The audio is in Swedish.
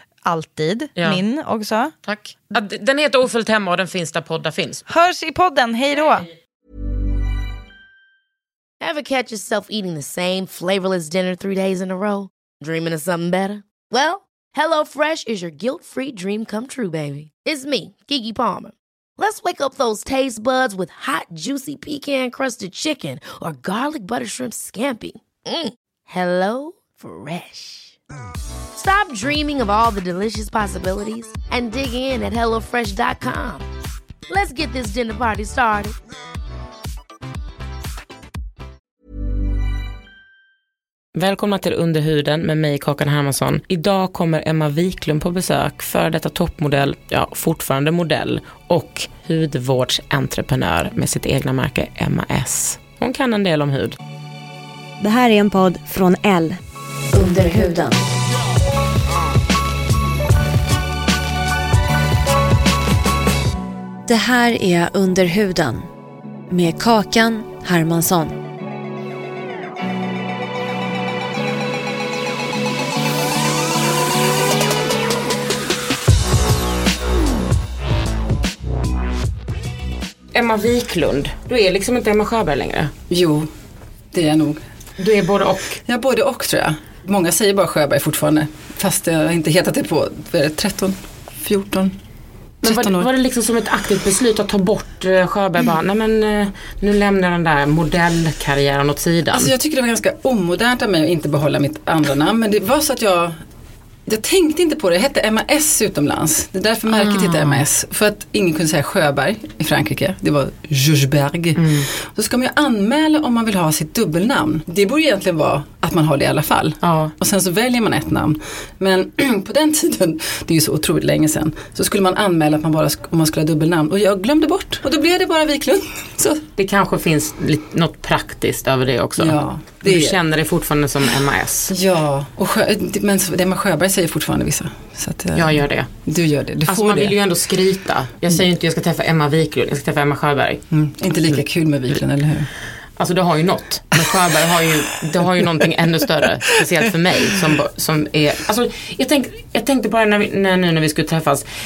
Alltid. Ja. Min också. Tack. Den heter Ofullt hemma och den finns där poddar finns. Hörs i podden, hej då! Ever catch yourself eating the same flavorless dinner three days in a row? Dreaming of something better? Well, HelloFresh is your guilt-free dream come true, baby. It's me, Kiki Palmer. Let's wake up those taste buds with hot, juicy pecan-crusted chicken or garlic butter shrimp scampi. Mm. Hello Fresh. Stop dreaming of all the delicious possibilities and dig in at HelloFresh.com. Let's get this dinner party started. Välkomna till Underhuden med mig Kakan Hermansson. Idag kommer Emma Wiklund på besök, före detta toppmodell, ja fortfarande modell och hudvårdsentreprenör med sitt egna märke Emma S. Hon kan en del om hud. Det här är en podd från L. Under huden. Det här är Under huden med Kakan Hermansson. Emma Wiklund, du är liksom inte Emma Sjöberg längre. Jo, det är jag nog. Du är både och. Ja, både och tror jag. Många säger bara Sjöberg fortfarande. Fast jag har inte hetat det på det, 13, 14, Men var, 13 det- år. var det liksom som ett aktivt beslut att ta bort eh, Sjöberg? Bara, nej men eh, nu lämnar den där modellkarriären åt sidan. Alltså jag tycker det var ganska omodernt av mig att inte behålla mitt andra namn. Men det var så att jag jag tänkte inte på det, det hette MAS utomlands. Det är därför märket heter MAS. För att ingen kunde säga Sjöberg i Frankrike. Det var Georgesberg. Så ska man ju anmäla om man vill ha sitt dubbelnamn. Det borde egentligen vara att man har det i alla fall. Ja. Och sen så väljer man ett namn. Men på den tiden, det är ju så otroligt länge sedan, så skulle man anmäla att man bara, om man skulle ha dubbelnamn. Och jag glömde bort. Och då blev det bara Wiklund. Så Det kanske finns lite, något praktiskt över det också. Ja, det du känner dig fortfarande som MAS. Ja, och sjö, men det med Sjöberg säger fortfarande vissa. Så att, eh, Jag gör det. Du gör det, du Alltså får man det. vill ju ändå skryta. Jag säger ju inte jag ska träffa Emma Wiklund, jag ska träffa Emma Sjöberg. mm, inte lika kul med Wiklund, eller hur? Alltså det har ju något. Men Sjöberg har ju, det har ju någonting ännu större. Speciellt för mig som, som är, alltså jag, tänk, jag tänkte på det när vi, när, nu när vi skulle träffas.